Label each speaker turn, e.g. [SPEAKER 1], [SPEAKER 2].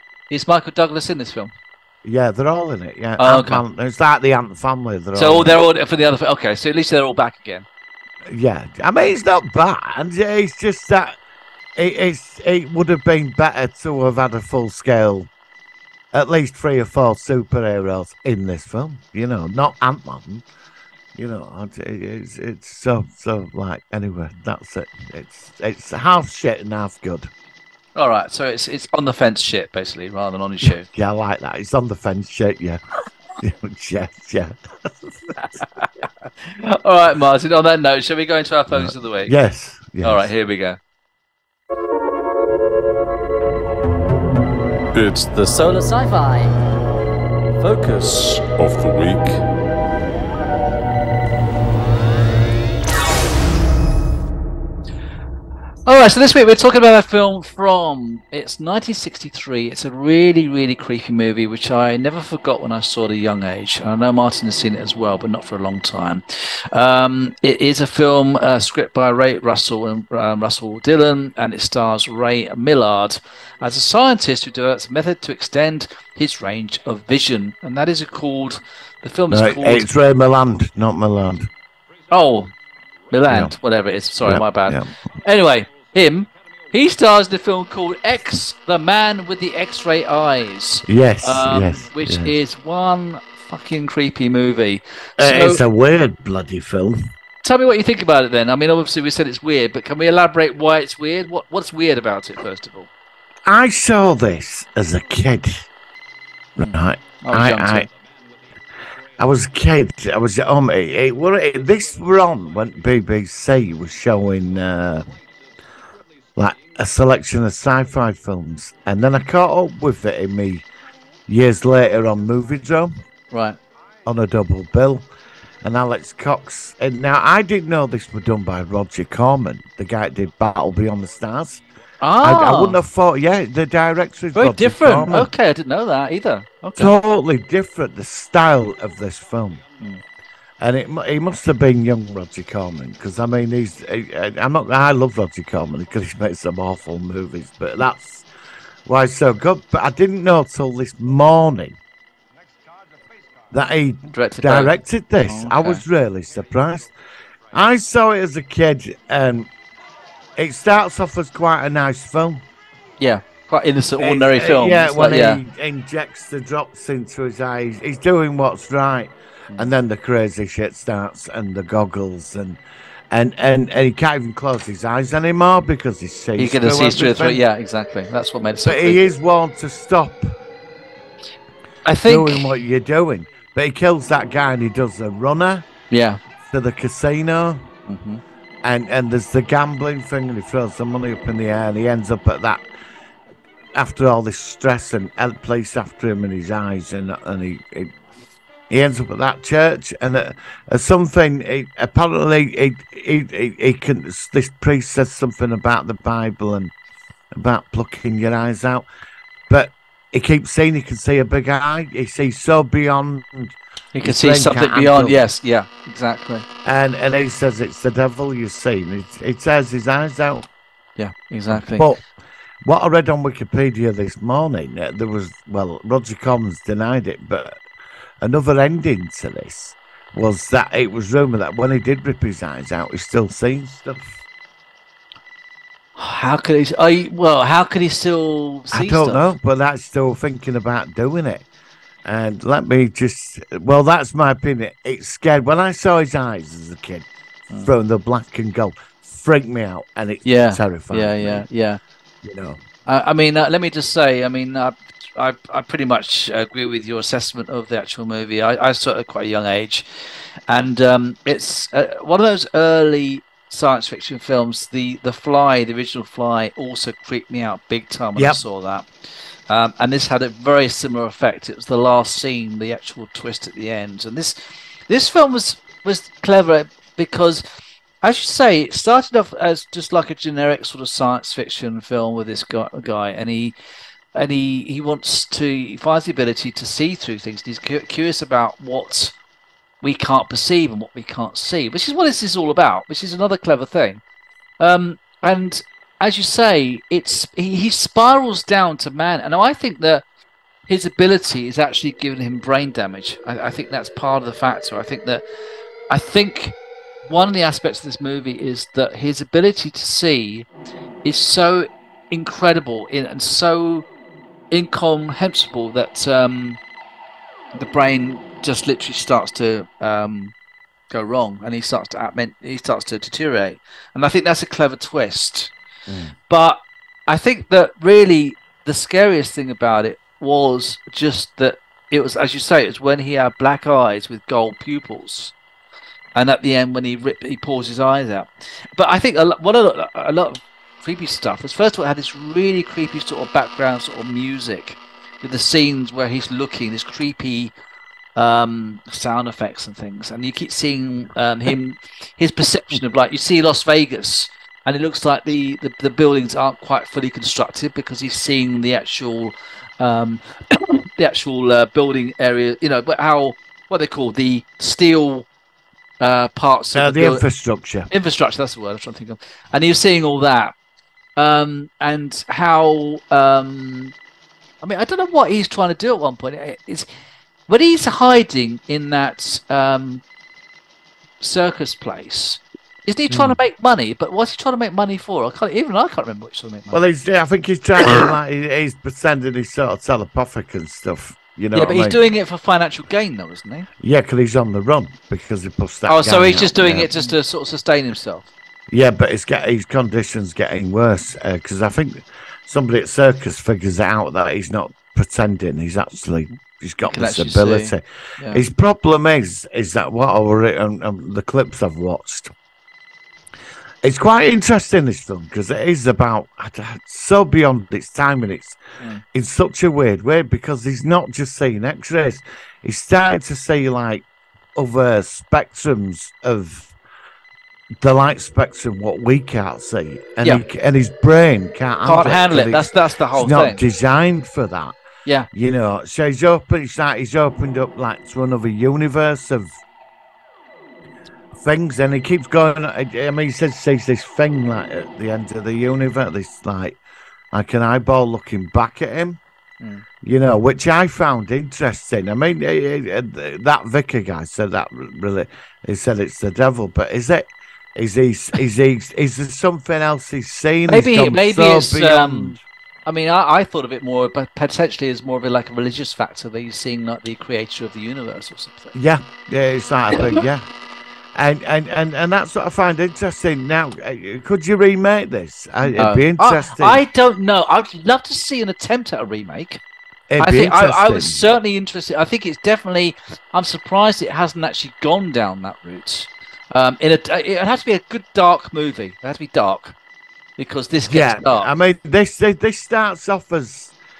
[SPEAKER 1] is Michael Douglas in this film?
[SPEAKER 2] Yeah, they're all in it. Yeah,
[SPEAKER 1] Oh, okay.
[SPEAKER 2] Ant-Man- it's like the Ant family. They're
[SPEAKER 1] So
[SPEAKER 2] all
[SPEAKER 1] they're all for the other. Okay, so at least they're all back again.
[SPEAKER 2] yeah. I mean, it's not bad. It's just that it, it's it would have been better to have had a full scale, at least three or four superheroes in this film. You know, not Ant Man. You know, it's it's so so like anyway. That's it. It's it's half shit and half good.
[SPEAKER 1] All right, so it's it's on the fence shit basically, rather than on his shoe.
[SPEAKER 2] Yeah, I like that. It's on the fence shit. Yeah, yeah, yeah.
[SPEAKER 1] All right, Martin. On that note, shall we go into our focus of the week?
[SPEAKER 2] Yes. yes.
[SPEAKER 1] All right, here we go.
[SPEAKER 3] It's the
[SPEAKER 4] Solar Sci-Fi.
[SPEAKER 3] focus of the week.
[SPEAKER 1] All right, so this week we're talking about a film from it's 1963. It's a really, really creepy movie which I never forgot when I saw it at a young age. I know Martin has seen it as well, but not for a long time. Um, it is a film uh, script by Ray Russell and um, Russell Dillon, and it stars Ray Millard as a scientist who develops a method to extend his range of vision, and that is called the film is
[SPEAKER 2] Right,
[SPEAKER 1] called
[SPEAKER 2] it's Ray Milland, not Milland.
[SPEAKER 1] oh Milan,
[SPEAKER 2] Yeah.
[SPEAKER 1] whatever it is. Sorry,
[SPEAKER 2] Yeah,
[SPEAKER 1] my bad.
[SPEAKER 2] yeah.
[SPEAKER 1] Anyway, him. He stars in a film called X, the Man with the X-Ray Eyes,
[SPEAKER 2] Yes,
[SPEAKER 1] um,
[SPEAKER 2] yes.
[SPEAKER 1] which
[SPEAKER 2] yes.
[SPEAKER 1] is one fucking creepy movie.
[SPEAKER 2] Uh,
[SPEAKER 1] So,
[SPEAKER 2] it's a weird bloody film.
[SPEAKER 1] tell me what you think about it. Then, I mean, obviously we said it's weird, but can we elaborate why it's weird? What What's weird about it, first of all?
[SPEAKER 2] I saw this as a kid. Right.
[SPEAKER 1] I was
[SPEAKER 2] I, I. I was a kid. I was at home. It, it, it, this were on when BBC was showing uh, like a selection of sci-fi films, and then I caught up with it in me years later on Moviedrome
[SPEAKER 1] Right.
[SPEAKER 2] on a double bill. And Alex Cox. And now I didn't know this was done by Roger Corman, the guy that did Battle Beyond the Stars. I,
[SPEAKER 1] Ah,
[SPEAKER 2] I wouldn't have thought. Yeah, the director is
[SPEAKER 1] very
[SPEAKER 2] Roger
[SPEAKER 1] different.
[SPEAKER 2] Corman.
[SPEAKER 1] Okay, I didn't know that either. Okay.
[SPEAKER 2] Totally different. The style of this film,
[SPEAKER 1] Hmm.
[SPEAKER 2] And it he must have been young Roger Corman because I mean he's. He, I'm not. I love Roger Corman because he makes some awful movies, but that's why it's so good. But I didn't know till this morning that he
[SPEAKER 1] Directed
[SPEAKER 2] directed this.
[SPEAKER 1] Oh,
[SPEAKER 2] I was really surprised. I saw it as a kid, and it starts off as quite a nice film.
[SPEAKER 1] Yeah, quite innocent, ordinary
[SPEAKER 2] uh,
[SPEAKER 1] film.
[SPEAKER 2] Yeah, when
[SPEAKER 1] like- yeah.
[SPEAKER 2] he injects the drops into his eyes, he's doing what's right,
[SPEAKER 1] Hmm.
[SPEAKER 2] and then the crazy shit starts, and the goggles, and and and, and he can't even close his eyes anymore because he sees.
[SPEAKER 1] You're going to see through.
[SPEAKER 2] everything.
[SPEAKER 1] Yeah, exactly. That's what made it so.
[SPEAKER 2] But he is warned to stop
[SPEAKER 1] I think.
[SPEAKER 2] doing what you're doing. But he kills that guy and he does a runner
[SPEAKER 1] Yeah.
[SPEAKER 2] to the casino.
[SPEAKER 1] hmm
[SPEAKER 2] and and there's the gambling thing, and he throws the money up in the air, and he ends up at that. After all this stress and hell place after him in his eyes, and and he he, he ends up at that church, and uh, uh, something he, apparently he, he he can. This priest says something about the Bible and about plucking your eyes out, but he keeps saying he can see a big eye. He sees so beyond
[SPEAKER 1] he can see something beyond. Yes. Yeah. Exactly.
[SPEAKER 2] and and he says it's the devil you see. and It, it tears his eyes out.
[SPEAKER 1] Yeah. Exactly.
[SPEAKER 2] But what I read on Wikipedia this morning, uh, there was well, Roger Corman's denied it, but another ending to this was that it was rumored that when he did rip his eyes out, he's still seeing stuff.
[SPEAKER 1] How could he? You, well, how could he still see
[SPEAKER 2] I don't
[SPEAKER 1] stuff?
[SPEAKER 2] know, but that's still thinking about doing it. And let me just, well, that's my opinion. It scared when I saw his eyes as a kid from the black and gold, freaked me out, and it.
[SPEAKER 1] Yeah,
[SPEAKER 2] terrified me.
[SPEAKER 1] Yeah.
[SPEAKER 2] me,
[SPEAKER 1] Yeah. Yeah.
[SPEAKER 2] You know,
[SPEAKER 1] I, I mean, uh, let me just say, I mean, uh, I I pretty much agree with your assessment of the actual movie. I, I saw it at quite a young age, and um, it's uh, one of those early science fiction films. The the Fly, the original Fly, also creeped me out big time when I saw that. Um, and this had a very similar effect. It was the last scene, the actual twist at the end, and this this film was was clever because as you say, it started off as just like a generic sort of science fiction film with this guy, and he and he he wants to he finds the ability to see through things. He's cu- curious about what we can't perceive and what we can't see, which is what this is all about. Which is another clever thing. Um, and as you say, it's he, he spirals down to man, and I think that his ability is actually giving him brain damage. I, I think that's part of the factor. I think that I think one of the aspects of this movie is that his ability to see is so incredible in, and so incomprehensible that um, the brain just literally starts to um, go wrong and he starts to he starts to deteriorate. And I think that's a clever twist. But I think that really the scariest thing about it was just that it was as you say it was when he had black eyes with gold pupils and at the end when he rip, he pulls his eyes out. But I think a lot, what a lot, a lot of creepy stuff was first of all it had this really creepy sort of background sort of music with the scenes where he's looking, this creepy um, sound effects and things, and you keep seeing um, him his perception of like you see Las Vegas. And it looks like the, the, the buildings aren't quite fully constructed because he's seeing the actual um, the actual uh, building area. You know, but how what they call the steel uh, parts
[SPEAKER 2] uh,
[SPEAKER 1] of
[SPEAKER 2] the
[SPEAKER 1] buil-
[SPEAKER 2] infrastructure.
[SPEAKER 1] infrastructure. That's the word I am trying to think of. And he was seeing all that, um, and how. Um, I mean, I don't know what he's trying to do at one point. It- It's when he's hiding in that um, circus place. Isn't he trying to make money? But what's he trying to make money for? I can't even. I can't remember what he's trying to make money.
[SPEAKER 2] Well, he's. Yeah, I think he's trying to like he's pretending he's sort of telepathic and stuff. You know.
[SPEAKER 1] yeah, but
[SPEAKER 2] I
[SPEAKER 1] he's doing it for financial gain, though, isn't he?
[SPEAKER 2] Yeah, because he's on the run because he puts that.
[SPEAKER 1] Oh, so he's just doing
[SPEAKER 2] there.
[SPEAKER 1] it just to sort of sustain himself.
[SPEAKER 2] Yeah, but it's get his conditions getting worse uh, because I think somebody at circus figures out that he's not pretending. He's actually he's got this ability.
[SPEAKER 1] Yeah.
[SPEAKER 2] His problem is is that what I read on, on the clips I've watched. It's quite interesting this film because it is about so beyond its time and it's
[SPEAKER 1] Mm.
[SPEAKER 2] in such a weird way because he's not just seeing X-rays. He's starting to see like other spectrums of the light spectrum what we can't see, and
[SPEAKER 1] Yeah.
[SPEAKER 2] he, and his brain can't,
[SPEAKER 1] Can't handle it. That's that's the whole
[SPEAKER 2] it's not
[SPEAKER 1] thing.
[SPEAKER 2] designed for that.
[SPEAKER 1] Yeah.
[SPEAKER 2] You know, so he's open. It's like he's opened up like to another universe of things, and he keeps going. I I mean, he says sees this thing like at the end of the universe, this like like an eyeball looking back at him.
[SPEAKER 1] Mm.
[SPEAKER 2] You know, which I found interesting. I mean, that vicar guy said that really. He said it's the devil, but is it? Is he? Is he? Is there something else he's seen?
[SPEAKER 1] Maybe
[SPEAKER 2] gone
[SPEAKER 1] maybe
[SPEAKER 2] so
[SPEAKER 1] it's um. I mean, I, I thought of it more, but potentially as more of a like a religious factor that he's seeing like the creator of the universe or something.
[SPEAKER 2] Yeah, yeah, it's that thing, yeah. And, and and and that's what I find interesting. Now, uh, could you remake this? It'd
[SPEAKER 1] No.
[SPEAKER 2] be interesting.
[SPEAKER 1] I, don't know. I'd love to see an attempt at a remake.
[SPEAKER 2] It'd
[SPEAKER 1] I
[SPEAKER 2] be
[SPEAKER 1] think I, I was certainly interested. I think it's definitely. I'm surprised it hasn't actually gone down that route. Um, in a, it has to be a good dark movie. It has to be dark because this gets
[SPEAKER 2] Yeah,
[SPEAKER 1] dark.
[SPEAKER 2] I mean, this this starts off as